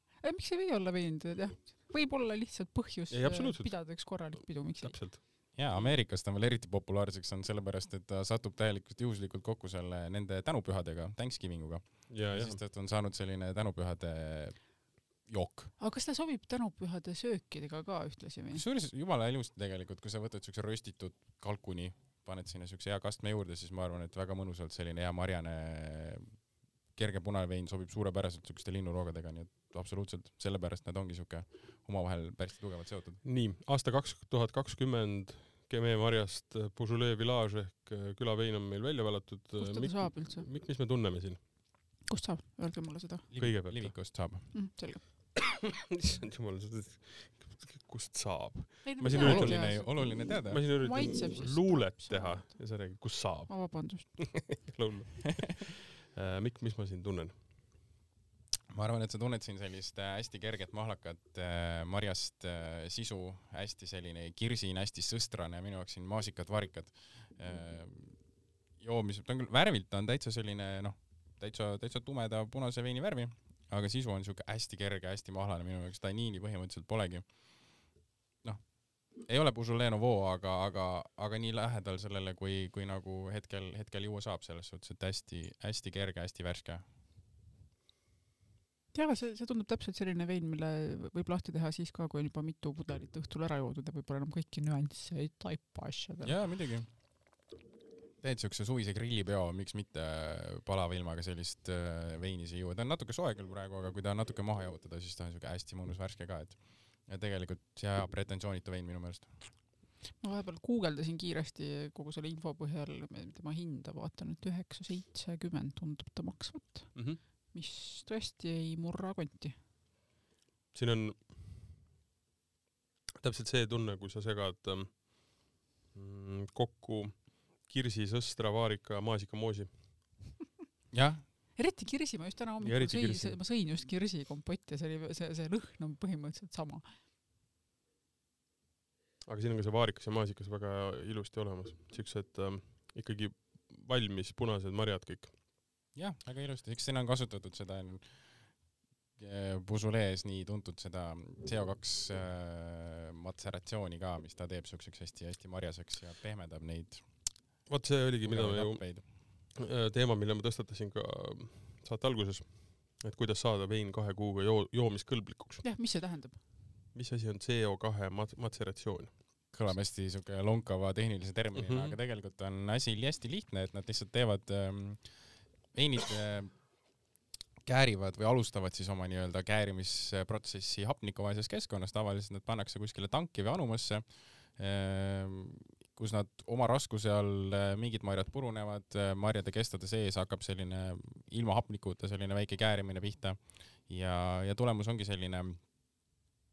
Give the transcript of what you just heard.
miks ei või olla veendunud, jah. võib olla lihtsalt põhjus ei, äh, pidada üks korralik pidu, miks ei. täpselt jaa, Ameerikas ta on veel eriti populaarseks saanud sellepärast, et ta satub täielikult juhuslikult kokku selle nende tänupühadega, Thanksgiving uga. ja, ja siis tast on saanud selline tänupühade jook. aga kas ta sobib tänupühade söökidega ka ühtlasi või? kusjuures jumala ilusti tegelikult, kui sa võtad siukse röstitud kalkuni, paned sinna siukse hea kastme juurde, siis ma arvan, et väga mõnusalt selline hea marjane kerge punane vein sobib suurepäraselt siukeste linnuroogadega, nii et absoluutselt, sellepärast nad ongi siuke omavahel päris tugevalt seotud. nii, aasta kaks tuhat kakskümmend Kemee marjast Beaujolais Village ehk külavein on meil välja valatud. kust ta saab üldse? mis me tunneme siin? kust saab, öelge mulle seda. kõigepealt. Livikust saab mm,. selge issand jumal, kust saab? ma siin üritan, oluline, oluline teada. ma siin üritan luulet teha ja sa räägid, kus saab. vabandust. ei ole hullu. Äh, Mikk, mis ma siin tunnen? ma arvan, et sa tunned siin sellist äh, hästi kerget mahlakat äh, marjast äh, sisu, hästi selline kirsine, hästi sõstrane ja minu jaoks siin maasikad, varikad äh,. joomis, ta on küll värvilt, ta on täitsa selline noh, täitsa, täitsa tumeda punase veini värvi, aga sisu on siuke hästi kerge, hästi mahlane, minu jaoks taniini põhimõtteliselt polegi. noh, ei ole Beaujolais Nouveau, aga, aga, aga nii lähedal sellele, kui, kui nagu hetkel, hetkel juua saab, selles suhtes, et hästi-hästi kerge, hästi värske. jah, see, see tundub täpselt selline vein, mille võib lahti teha siis ka, kui on juba mitu pudelit õhtul ära joodud ja võib-olla enam kõiki nüansse ei taipa asjadele. jaa, muidugi teed siukse suvise grillipeo, miks mitte palava ilmaga sellist äh, veini siia juua, ta on natuke soe küll praegu, aga kui ta natuke maha jahutada, siis ta on siuke hästi mõnus värske ka, et ja tegelikult hea pretensioonitu vein minu meelest. ma vahepeal guugeldasin kiiresti kogu selle info põhjal tema hinda, vaatan, et üheksa seitsekümmend tundub ta maksvat mm, -hmm. mis tõesti ei murra konti. siin on täpselt see tunne, kui sa segad mm, kokku kirsi, sõstra, vaarika maasikamoosi. jah. eriti kirsi, ma just täna hommikul sõin, ma sõin just kirsikompotti ja see oli, see, see lõhn on põhimõtteliselt sama. aga siin on ka see vaarikas ja maasikas väga ilusti olemas, siuksed ähm, ikkagi valmis punased marjad kõik. jah, väga ilusti, eks siin on kasutatud seda Busulees nii tuntud seda CO2 äh, matseratsiooni ka, mis ta teeb siukseks hästi-hästi marjaseks ja pehmendab neid vot see oligi, mida me ju, äh, teema, mille ma tõstatasin ka saate alguses, et kuidas saada vein kahe kuuga joo-, joomiskõlblikuks. jah, mis see tähendab? mis asi on CO2 mat-, matseratsioon? kõlab hästi siuke lonkava tehnilise terminina mm, -hmm. aga tegelikult on asi hästi lihtne, et nad lihtsalt teevad ähm, veinid äh, käärivad või alustavad siis oma nii-öelda käärimisprotsessi hapnikuvaeses keskkonnas, tavaliselt nad pannakse kuskile tanki või anumasse ähm, kus nad oma raskuse all äh, mingid marjad purunevad, äh, marjade kestade sees hakkab selline ilma hapnikuta selline väike käärimine pihta. Ja, ja tulemus ongi selline